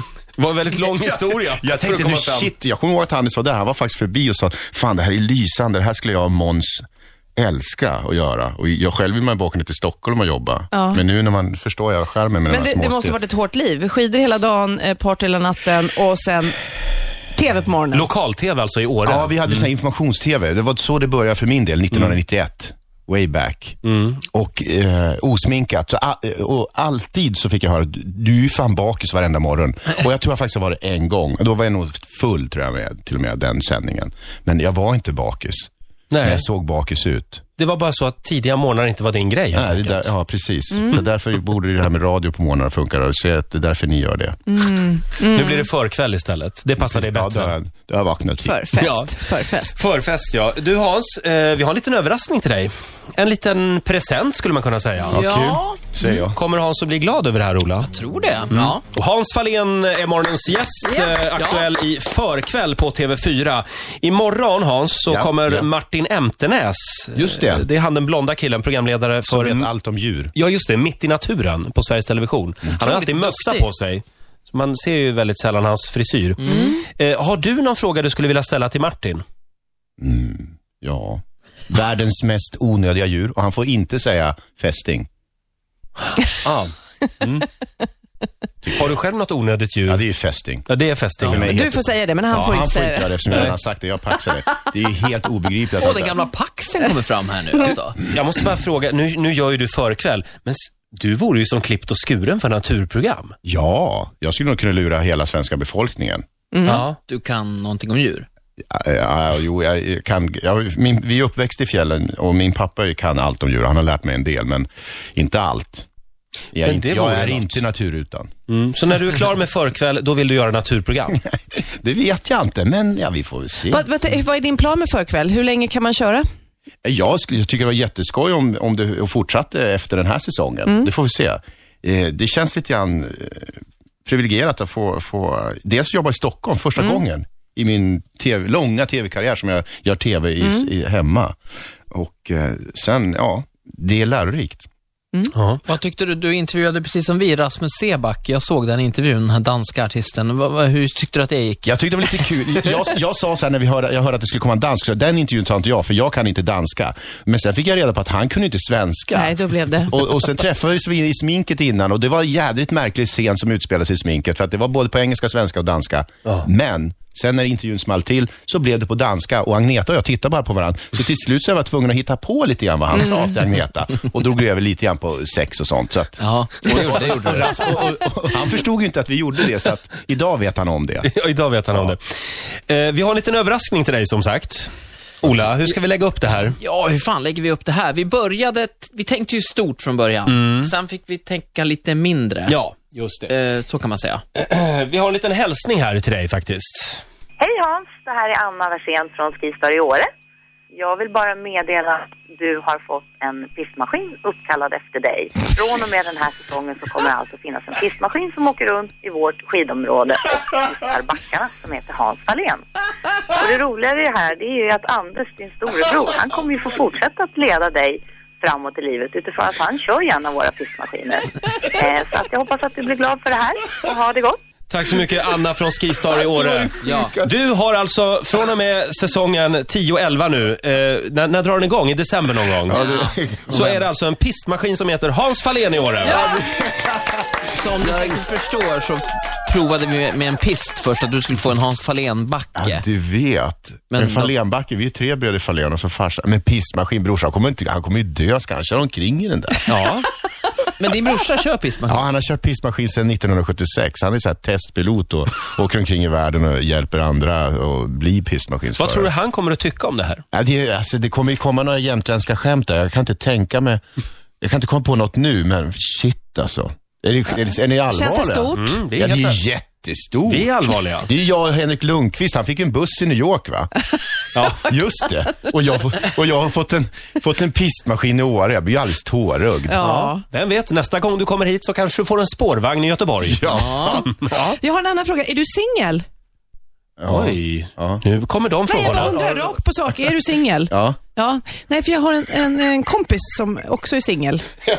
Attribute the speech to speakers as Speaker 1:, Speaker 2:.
Speaker 1: Det var en väldigt lång historia. för
Speaker 2: Jag
Speaker 1: att
Speaker 2: tänkte
Speaker 1: komma
Speaker 2: nu,
Speaker 1: fram.
Speaker 2: shit, jag kommer ihåg att Hannes var där. Han var faktiskt förbi och sa, fan det här är lysande, det här skulle jag och Måns älska att göra. Och jag själv vill man ju bara åka ner till Stockholm och jobba.
Speaker 3: Ja.
Speaker 2: Men nu när man förstår jag skärmen med
Speaker 3: Men
Speaker 2: de här
Speaker 3: det, det måste
Speaker 2: småstegen.
Speaker 3: varit ett hårt liv. Skidor hela dagen, eh, party hela natten och sen TV på morgonen.
Speaker 1: Lokal-TV alltså i Åre.
Speaker 2: Ja, vi hade mm. informations-tv. Det var så det började för min del, 1991. Way back. Och eh, osminkat. Så, a- och alltid så fick jag höra, "Du- du är ju fan bakis varenda morgon. Och jag tror jag faktiskt var det en gång. Då var jag nog full, tror jag, med, till och med den sändningen. Men jag var inte bakis. Men
Speaker 1: Nej,
Speaker 2: jag såg bakis ut.
Speaker 1: det var bara så att tidiga morgnar inte var din grej. helt
Speaker 2: Nej, det
Speaker 1: enkelt.
Speaker 2: där, ja, precis. Så därför borde det här med radio på morgnarna funka. Och se att det är därför ni gör det.
Speaker 1: Nu blir det förkväll istället. Det passar dig
Speaker 2: Ja, då har
Speaker 1: bättre.
Speaker 2: jag, då har jag vaknat till.
Speaker 3: För fest.
Speaker 1: Ja.
Speaker 3: För fest.
Speaker 1: Förfest, ja. Du Hans, eh, vi har en liten överraskning till dig. En liten present skulle man kunna säga.
Speaker 2: Ja,
Speaker 4: Ja.
Speaker 2: kul, säger jag.
Speaker 1: Kommer Hans att bli glad över det här, Ola? Mm.
Speaker 4: Tror det? Ja.
Speaker 1: Och Hans Fahlén är morgonens gäst,
Speaker 4: Ja.
Speaker 1: eh, aktuell i förkväll på TV4. Imorgon Hans så
Speaker 2: Ja,
Speaker 1: kommer
Speaker 2: ja.
Speaker 1: Martin Emtenäs.
Speaker 2: Just det.
Speaker 1: Eh, Det är han den blonda killen, programledare
Speaker 2: Som
Speaker 1: för...
Speaker 2: vet allt Mm. om djur.
Speaker 1: Ja, just det. Mitt i naturen på Sveriges Television. Han har alltid mössa
Speaker 4: duktig.
Speaker 1: på sig. Så Man ser ju väldigt sällan hans frisyr.
Speaker 4: Mm.
Speaker 1: Eh, har du någon fråga du skulle vilja ställa till Martin?
Speaker 2: Ja. Världens mest onödiga djur och han får inte säga fästing.
Speaker 1: Ja. Mm. Har du själv något onödigt djur?
Speaker 2: Ja, det är ju fästing.
Speaker 1: Ja, det är fästing.
Speaker 2: För mig
Speaker 3: Du
Speaker 2: heter-
Speaker 3: får säga det, men han
Speaker 2: ja,
Speaker 3: får
Speaker 2: han
Speaker 3: inte
Speaker 2: får
Speaker 3: säga
Speaker 2: inte
Speaker 3: det.
Speaker 2: göra det eftersom jag redan har sagt det. Jag paxar det. Det är ju helt obegripligt.
Speaker 4: Åh, den gamla paxen kommer fram här nu alltså.
Speaker 1: Jag måste bara fråga, nu, nu gör ju du förkväll, men s- du vore ju som klippt och skuren för naturprogram.
Speaker 2: Ja, jag skulle nog kunna lura hela svenska befolkningen.
Speaker 1: Mm.
Speaker 4: Ja. Du kan någonting om djur.
Speaker 2: Ja, ja, jo, jag kan, jag, min, vi är uppväxt i fjällen och min pappa kan allt om djur. Han har lärt mig en del, men inte allt. Jag, är
Speaker 1: Men
Speaker 2: inte,
Speaker 1: det
Speaker 2: jag
Speaker 1: vore
Speaker 2: är
Speaker 1: något.
Speaker 2: inte naturutan.
Speaker 1: Mm. Så när du är klar med förkväll, då vill du göra naturprogram.
Speaker 2: Det vet jag inte, men ja, vi får väl se.
Speaker 3: Vad, vad, vad är din plan med förkväll? Hur länge kan man köra?
Speaker 2: Jag, skulle, jag tycker det var jätteskoj om, om det fortsatte efter den här säsongen.
Speaker 3: Mm.
Speaker 2: Det får vi se. Eh, det känns lite grann eh, privilegierat att få, få dels jobba i Stockholm första
Speaker 3: Mm.
Speaker 2: gången i min TV, långa tv-karriär som jag gör
Speaker 3: Mm.
Speaker 2: tv i, i, hemma. Och eh, sen, ja, det är lärorikt.
Speaker 1: Ja.
Speaker 4: Vad tyckte du? Du intervjuade precis som vi Rasmus Seback. Jag såg den intervjun, den här danska artisten. Vad- vad- hur tyckte du att det gick?
Speaker 2: Jag tyckte det var lite kul. Jag, jag sa så här när vi hörde, jag hörde att det skulle komma en dansk, så den intervjun tar inte jag, för jag kan inte danska. Men sen fick jag reda på att han kunde inte svenska.
Speaker 3: Nej, då blev det.
Speaker 2: Och, och sen träffades vi i sminket innan och det var en jädrigt märklig scen som utspelade sig i sminket. För att det var både på engelska, svenska och danska. Men sen när intervjun small till så blev det på danska och Agneta och jag tittade bara på varandra. Så till slut så var jag tvungen att hitta på lite grann vad han sa till Agneta. Och drog över lite grann på sex och sånt. Så att,
Speaker 4: Ja, det gjorde, det gjorde du.
Speaker 2: och, och, och, han förstod ju inte att vi gjorde det, så att idag vet han om det.
Speaker 1: Ja, Idag vet han om det. Eh, vi har en liten överraskning till dig som sagt. Ola, hur ska vi lägga upp det här?
Speaker 4: Ja, hur fan lägger vi upp det här? Vi började, t- vi tänkte ju stort från början.
Speaker 2: Mm.
Speaker 4: Sen fick vi tänka lite mindre.
Speaker 1: Ja, just det.
Speaker 4: Eh, så kan man säga.
Speaker 1: Eh, Vi har en liten hälsning här till dig faktiskt.
Speaker 5: Hej Hans, det här är Anna Versén från Skistar i Åre. Jag vill bara meddela att du har fått en pissmaskin uppkallad efter dig. Från och med den här säsongen så kommer det alltså finnas en pissmaskin som åker runt i vårt skidområde och skissar backarna som heter Hans Fahlén. Och det roliga i det här det är ju att Anders, din storebror, han kommer ju få fortsätta att leda dig framåt i livet utifrån att han kör ju en av våra pissmaskiner. Eh, så att jag hoppas att du blir glad för det här och ha det gott.
Speaker 1: Tack så mycket Anna från Skistar i Åre.
Speaker 4: Ja.
Speaker 1: Du har alltså från och med säsongen 10-11 nu, eh, när, när drar den igång? I december någon gång? Så är det alltså en pistmaskin som heter Hans Fahlén i Åre.
Speaker 4: Som du säkert förstår så provade vi med- med en pist först, att du skulle få en Hans Fahlén-backe.
Speaker 2: Du vet.
Speaker 4: Men
Speaker 2: Men, Fahlénbacke, vi är tre bröder Fahlén och så farsa. Men pissmaskin, brorsan, han kommer, inte, han kommer ju dö, ska han köra omkring i den där?
Speaker 4: Ja. Men din brorsa kör pistmaskin.
Speaker 2: Ja, han har kört pissmaskin sedan 1976. Han är så här testpilot och åker omkring i världen och hjälper andra att bli pissmaskinsförare.
Speaker 1: Vad tror du han kommer att tycka om det här?
Speaker 2: Ja, det, alltså, det kommer ju komma några jämtländska skämt där. Jag kan inte tänka mig... Jag kan inte komma på något nu, men shit alltså. Är, det, är, det, är ni allvarliga?
Speaker 3: Känns det stort?
Speaker 1: Mm, det
Speaker 2: Ja,
Speaker 1: är
Speaker 2: det
Speaker 1: helt...
Speaker 2: är jättestort.
Speaker 1: Vi är allvarliga.
Speaker 2: Det är jag och Henrik Lundqvist. Han fick en buss i New York, va? Ja, just det. Och jag, får- och jag har fått en, fått en pistmaskin i Åre. Jag blir ju alldeles tårögd.
Speaker 3: Ja.
Speaker 1: Vem vet, nästa gång du kommer hit så kanske du får en spårvagn i Göteborg.
Speaker 2: Ja.
Speaker 3: Jag har en annan fråga. Är du singel?
Speaker 1: Oj, nu kommer de
Speaker 3: Nej, jag bara
Speaker 1: frågorna.
Speaker 3: undrar rakt på sak. Är du singel?
Speaker 2: Ja.
Speaker 3: Ja. Nej, för jag har en, en, en kompis som också är singel.